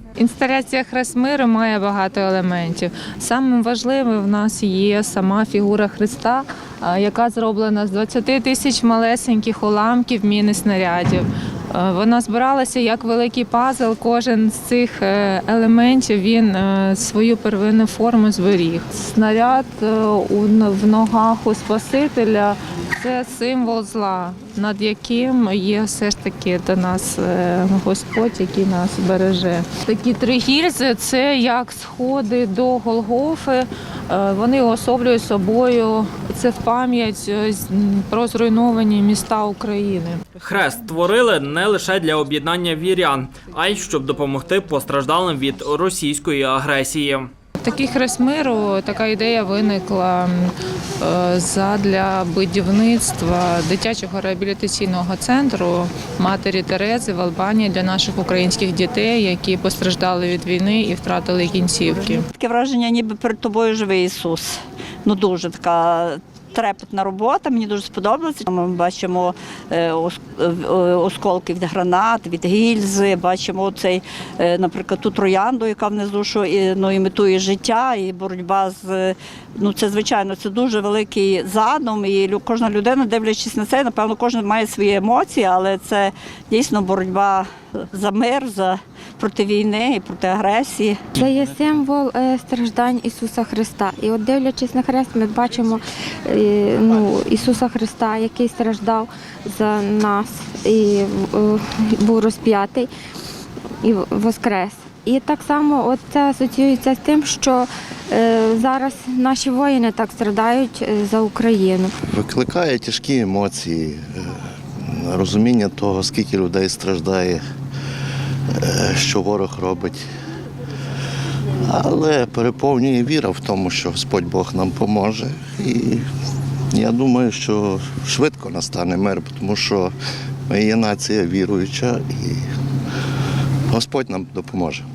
Інсталяція Хрест миру має багато елементів. Самим важливим в нас є сама фігура Христа, яка зроблена з 20 тисяч малесеньких уламків міни снарядів. Вона збиралася як великий пазл. Кожен з цих е, елементів він е, свою первинну форму зберіг. Снаряд е, в ногах у Спасителя це символ зла, над яким є все ж таки до нас е, Господь, який нас береже. Такі три гільзи це як сходи до Голгофи. Е, Вони особлюють собою це в пам'ять е, про зруйновані міста України. Хрест створили не лише для об'єднання вірян, а й щоб допомогти постраждалим від російської агресії. Такий хрест миру, така ідея виникла е, задля будівництва дитячого реабілітаційного центру матері Терези в Албанії для наших українських дітей, які постраждали від війни і втратили кінцівки. Таке враження, ніби перед тобою живий Ісус. Ну дуже така трепетна робота. Мені дуже сподобалося. Ми бачимо е, ос- е, осколки від гранат, від гільзи. Бачимо цей, е, наприклад, ту троянду, яка внизу що ну, імітує життя і боротьба з е, ну це звичайно, це дуже великий задум. І кожна людина, дивлячись на це, напевно, кожен має свої емоції, але це дійсно боротьба за мир, за проти війни і проти агресії. Це є символ е, страждань Ісуса Христа. І от дивлячись на хрест, ми бачимо е, ну, Ісуса Христа, який страждав за нас і е, був розп'ятий і воскрес. І так само от це асоціюється з тим, що е, зараз наші воїни так страдають е, за Україну. Викликає тяжкі емоції, е, розуміння того, скільки людей страждає, що ворог робить. Але переповнює віра в тому, що Господь Бог нам поможе. І я думаю, що швидко настане мир, тому що ми є нація віруюча і Господь нам допоможе.